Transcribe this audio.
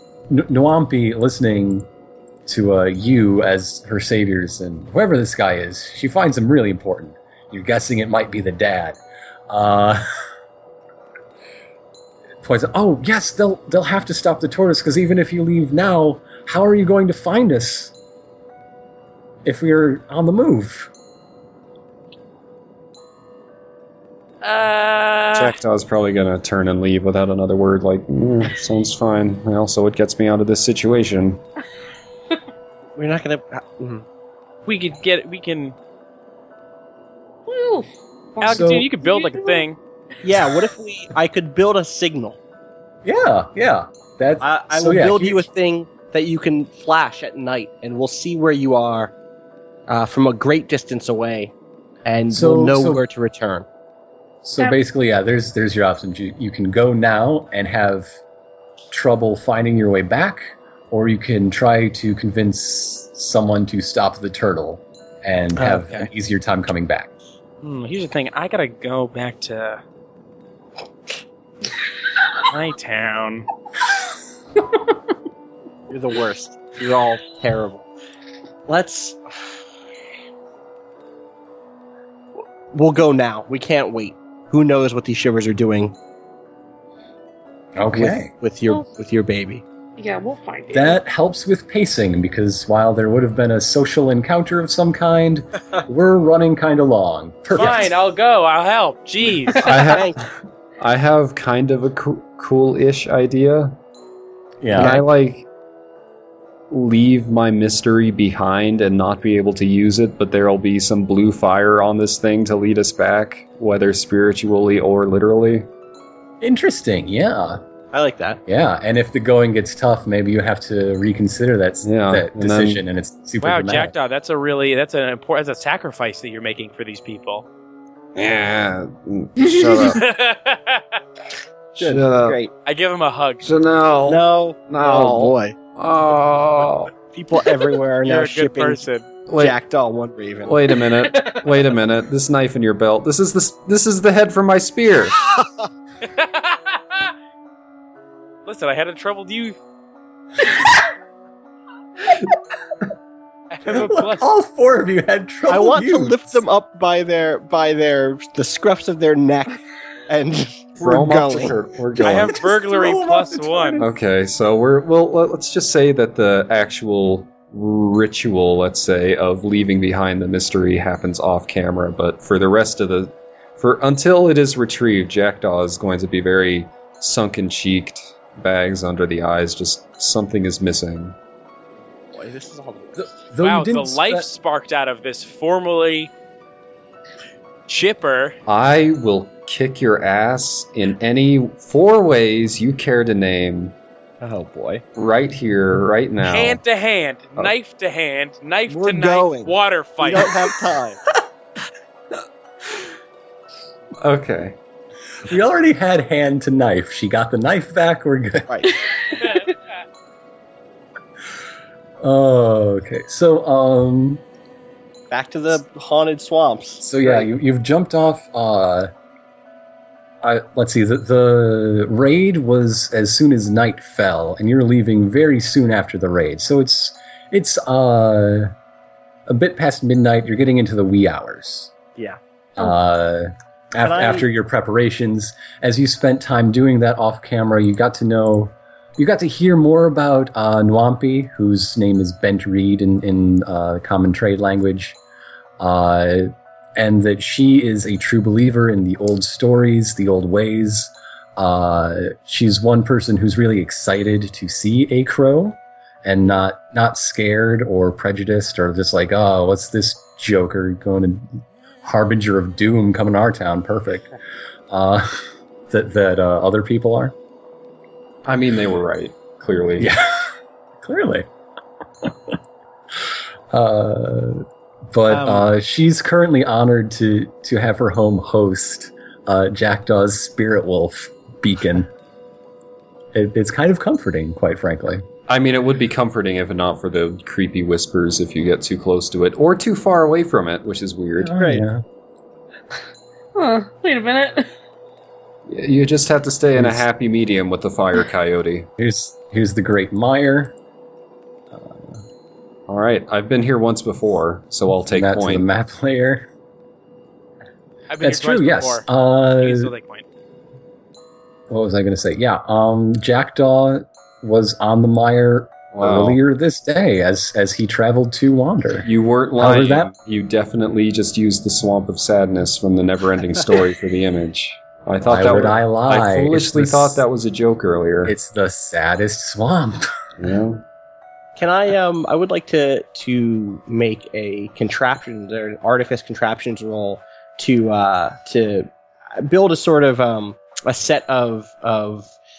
N- Nwampi listening to uh, you as her saviors and whoever this guy is, she finds him really important. You're guessing it might be the dad. Uh, points out, oh yes, they'll they'll have to stop the tortoise because even if you leave now, how are you going to find us if we are on the move? Uh, Jackdaw's probably gonna turn and leave without another word. Like, "Mm, sounds fine. Also, it gets me out of this situation. We're not gonna. uh, mm. we could get we can. woo. Alakazam, So- you could build like a thing. Yeah. What if we? I could build a signal. Yeah, yeah. That I, I So, will yeah, build he- you a thing that you can flash at night, and we'll see where you are uh, from a great distance away, and So- we'll know so- where to return. So Yep. basically, yeah, there's there's your options. You, you can go now and have trouble finding your way back, or you can try to convince someone to stop the turtle and Oh, have okay. an easier time coming back. Hmm, here's the thing. I gotta go back to my town. You're the worst. You're all terrible. Let's. We'll go now. We can't wait. Who knows what these shivers are doing Okay. with your Well- with your baby? Yeah, we'll find it. That helps with pacing because while there would have been a social encounter of some kind, we're running kind of long. Perfect. Fine, I'll go. I'll help. Jeez. I have Thank you. I have kind of a coo- cool-ish idea. Can yeah. I like leave my mystery behind and not be able to use it, but there'll be some blue fire on this thing to lead us back, whether spiritually or literally? Interesting. Yeah. I like that. Yeah. And if the going gets tough, maybe you have to reconsider that, s- Yeah, that and then- decision, and it's super wow, dramatic. Jackdaw, that's a really that's an important that's a sacrifice that you're making for these people. Yeah. Shut up. I Shut up. Great. give him a hug. Chanel. No. Oh boy. Oh. People everywhere are You're a now good shipping person. Wait. Jackdaw One Raven. Wait a minute. Wait a minute. This knife in your belt. This is the s- this is the head for my spear. Listen, I had a troubled youth. I have a Look, plus. all four of you had trouble. I want to youths. lift them up by their by their the scruffs of their neck, and we're Throw 'em off the going. cur- We're I going. have burglary Throw him off plus the one. Okay, so we're well. let- Let's just say that the actual ritual, let's say, of leaving behind the mystery happens off camera. But for the rest of the, for until it is retrieved, Jackdaw is going to be very sunken cheeked, bags under the eyes. Just something is missing. Boy, this is all the worst. Th- though you wow, the didn't life spe- sparked out of this formerly chipper. I will kick your ass in any four ways you care to name. Oh boy. Right here, right now. Hand to hand, Oh. knife to hand, knife uh, We're to going. knife, water We fight. don't have time. Okay. We already had hand to knife. She got the knife back. We're good. right. Oh, okay. So, um, Back to the haunted swamps. so yeah, Right. you, you've jumped off. Uh, I, let's see. The, the raid was as soon as night fell, and you're leaving very soon after the raid. So it's it's uh, a bit past midnight. You're getting into the wee hours. Yeah. Uh, af- Can I- after your preparations, as you spent time doing that off camera, you got to know, you got to hear more about uh, Nwampi, whose name is Bent Reed in, in uh, common trade language, uh, and that she is a true believer in the old stories, the old ways. Uh, she's one person who's really excited to see a crow and not not scared or prejudiced or just like, oh, what's this joker going to harbinger of doom coming to our town. Perfect. Uh, that that uh, other people are I mean, they were right. Clearly. Yeah. clearly. uh, but Um, uh, she's currently honored to to have her home host uh, Jackdaw's spirit wolf beacon. It, it's kind of comforting, quite frankly. I mean, it would be comforting if not for the creepy whispers if you get too close to it or too far away from it, which is weird. Right. Yeah. Huh, wait a minute. You just have to stay in a happy medium with the fire coyote. Here's here's the Great Mire. All right, I've been here once before, so I'll take that's the point. map layer. I've been That's here true. twice Yes. Before. Uh, You still take point. what was I going to say? Yeah, um, Jackdaw was on the mire Wow. earlier this day as as he traveled to Wander. You weren't However, lying. that- You definitely just used the swamp of sadness from the never-ending story for the image. I thought Why that would was, I lie? foolishly It's the thought s- that was a joke earlier. it's the saddest swamp. yeah. Can I? Um, I would like to to make a contraption or an artifice contraptions roll to uh, to build a sort of um, a set of of